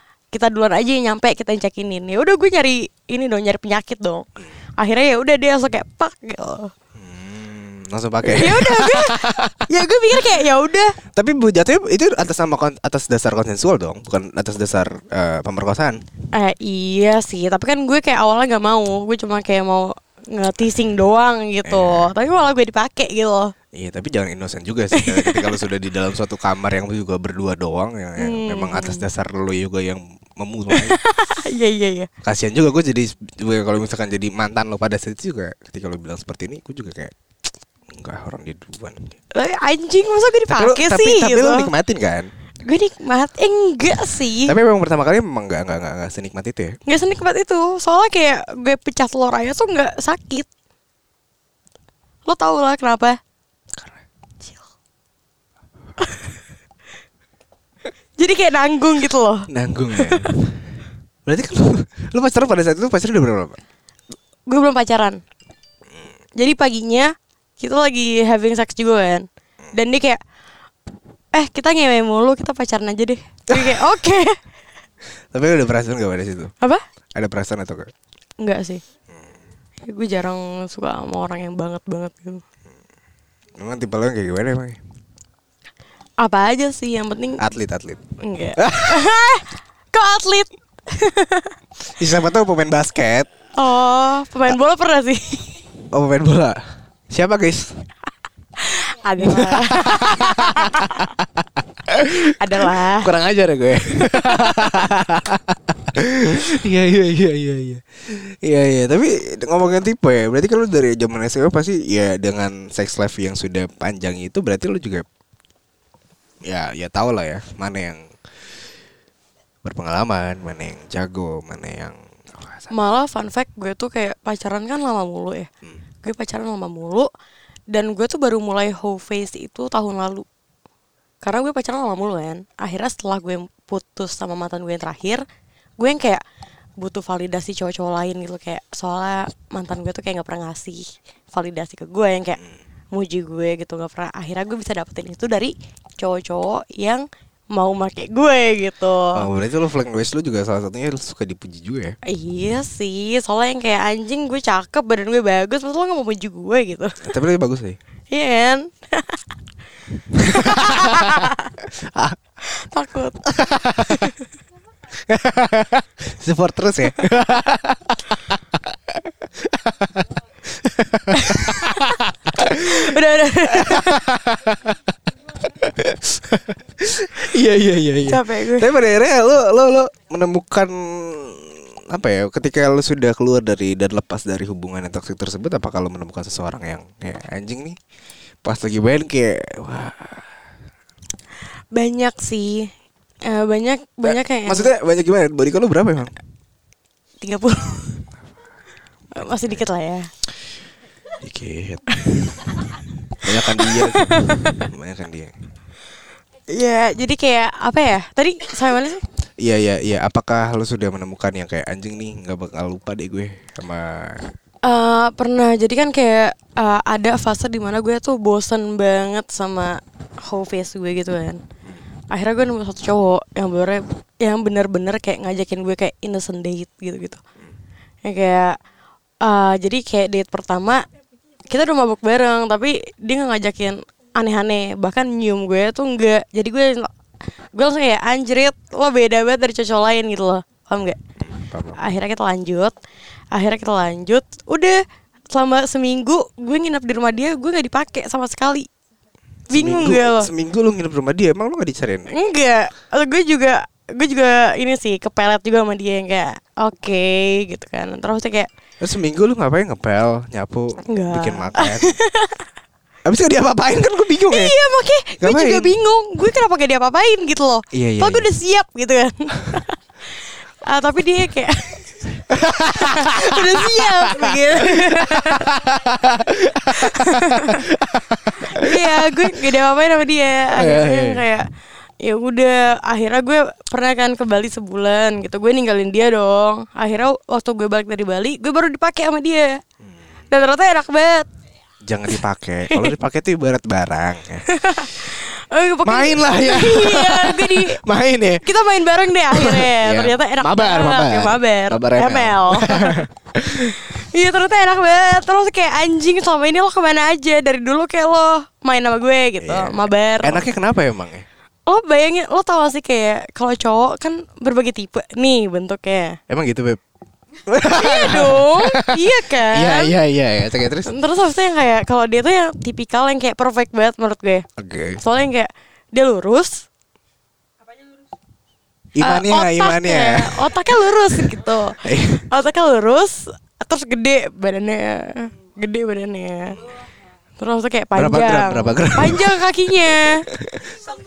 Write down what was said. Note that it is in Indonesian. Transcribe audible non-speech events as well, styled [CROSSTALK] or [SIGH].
kita duluan aja yang nyampe kita yang check in ya udah gue nyari ini dong nyari penyakit dong akhirnya ya udah dia langsung kayak pak gitu. [LAUGHS] Hmm, langsung pakai. ya udah gue ya gue pikir kayak ya udah Tapi bu jatuhnya itu atas nama kon- atas dasar konsensual dong, bukan atas dasar eh, pemerkosaan. Eh iya sih, tapi kan gue kayak awalnya nggak mau, gue cuma kayak mau nge-teasing doang gitu. Tapi malah gue dipakai gitu. loh. [LAUGHS] Iya, tapi jangan innocent juga sih. Ketika lu sudah di dalam suatu kamar yang juga berdua doang, yang, yang Hmm. memang atas dasar lu juga yang memulai. Iya iya iya. Kasihan juga gue jadi gue kalau misalkan jadi mantan lo pada saat itu juga ketika lo bilang seperti ini, gue juga kayak enggak orang dia duluan. Tapi anjing masa gue Tapi lu, dipakai tapi, sih tapi gitu. lu nikmatin kan? Gue nikmat, eh, enggak sih. Tapi memang pertama kali memang enggak enggak enggak, enggak senikmat itu ya. Enggak senikmat itu. Soalnya kayak gue pecah telur aja tuh enggak sakit. Lo tau lah kenapa? Cil. Jadi kayak nanggung gitu loh. Nanggung [LAUGHS] ya. Berarti kan lu, lu pacaran pada saat itu pacaran udah berapa? lama? gue belum pacaran jadi paginya kita lagi having sex juga kan dan dia kayak eh kita ngewe mulu kita pacaran aja deh gue [LAUGHS] kayak oke Tapi lu udah perasaan gak pada situ? apa Ada perasaan atau enggak? enggak sih gue jarang suka sama orang yang banget banget gitu Memang tipe lo yang kayak gimana emang? apa aja sih yang penting Atlet atlet. enggak [LAUGHS] kok [LAUGHS] atlet Ih, Siapa tahu pemain basket. oh pemain bola pernah sih Oh pemain bola. Siapa guys? Adalah. [LAUGHS] Adalah. Kurang ajar ya gue. [LAUGHS] Iya iya iya iya iya. Iya iya, tapi ngomongin tipe ya. Berarti kalau dari zaman SMA pasti ya dengan sex life yang sudah panjang itu berarti lu juga ya ya tau lah ya mana yang berpengalaman, mana yang jago, mana yang oh, Malah fun fact gue tuh kayak pacaran kan lama mulu ya. Hmm. Gue pacaran lama mulu dan gue tuh baru mulai whole face itu tahun lalu. Karena gue pacaran lama mulu kan. Akhirnya setelah gue putus sama mantan gue yang terakhir, gue yang kayak butuh validasi cowok-cowok lain gitu kayak soalnya mantan gue tuh kayak nggak pernah ngasih validasi ke gue yang kayak Hmm. muji gue gitu nggak pernah akhirnya gue bisa dapetin itu dari cowok-cowok yang mau make gue gitu Oh, berarti lu flank waist lu juga salah satunya lu suka dipuji juga ya. Iya sih, soalnya yang kayak anjing gue cakep, badan gue bagus, masa lo gak mau muji gue gitu [LAUGHS] Tapi lebih bagus sih. [LAUGHS] Iya kan? Takut Support terus ya. Udah, udah, Iya iya iya iya. capek gue Tapi pada akhirnya lo lo lo menemukan apa ya ketika lo sudah keluar dari dan lepas dari hubungan yang toksik tersebut apa kalau menemukan seseorang yang kayak anjing nih pas lagi main kayak wah Banyak sih Eh, Banyak, banyak kayak maksudnya banyak gimana body count lo berapa emang 30 Masih dikit lah ya [LAUGHS] dikit banyak kan dia banyak kan dia Iya, jadi kayak apa ya? Tadi sampai mana sih? iya iya iya apakah lo sudah menemukan yang kayak anjing nih nggak bakal lupa deh gue sama Eh, pernah jadi kan kayak eh, ada fase dimana gue tuh bosen banget sama whole face gue gitu kan akhirnya gue nemu satu cowok yang bener yang bener-bener kayak ngajakin gue kayak innocent date gitu gitu yang kayak eh, jadi kayak date pertama kita udah mabuk bareng tapi dia nggak ngajakin aneh-aneh bahkan nyium gue tuh enggak jadi gue gue langsung kayak anjrit lo beda banget dari cowok lain gitu loh paham gak Paham. akhirnya kita lanjut akhirnya kita lanjut udah selama seminggu gue nginep di rumah dia gue nggak dipakai sama sekali bingung seminggu, gak lo seminggu lo nginep di rumah dia emang lo gak dicariin enggak Eh, gue juga gue juga ini sih kepelet juga sama dia yang kayak oke gitu kan terus dia kayak Terus seminggu lu ngapain ngepel, nyapu, Enggak. bikin makan. [LAUGHS] Abis itu dia apa-apain kan gue bingung ya. [LAUGHS] iya makanya gue Ngapain? juga bingung gue kenapa gak diapa-apain gitu loh Iya, iya, Padahal gue iya. udah siap gitu kan [LAUGHS] Ah, tapi dia kayak [LAUGHS] udah siap gitu. begitu iya gue gak diapa-apain sama dia akhirnya Iya, iya. kayak ya udah akhirnya gue pernah kan ke Bali sebulan gitu gue ninggalin dia dong akhirnya waktu gue balik dari Bali gue baru dipakai sama dia dan ternyata enak banget Jangan dipakai. Kalau dipakai tuh ibarat barang. ya. Eh, pokoknya- Main lah ya. iya gue di [LAUGHS] Main ya. kita main bareng deh akhirnya [LAUGHS] Iya. ternyata enak Mabar, banget mabar. Ya, mabar Mabar ML. iya ternyata enak banget terus kayak anjing selama ini lo kemana aja dari dulu kayak lo main sama gue gitu Iya. mabar [LAUGHS] Enaknya kenapa emang ya? lo bayangin lo tau gak sih kayak kalau cowok kan berbagai tipe nih bentuknya Emang gitu beb. iya dong iya kan Iya iya iya. iya. Oke terus. terus habisnya yang kayak kalau dia tuh yang tipikal yang kayak perfect banget menurut gue Oke. soalnya yang kayak dia lurus Imannya, Eh, imannya. Iya. otaknya lurus gitu otaknya lurus terus gede badannya gede badannya terus kayak Berapa panjang gram, berapa gram? panjang kakinya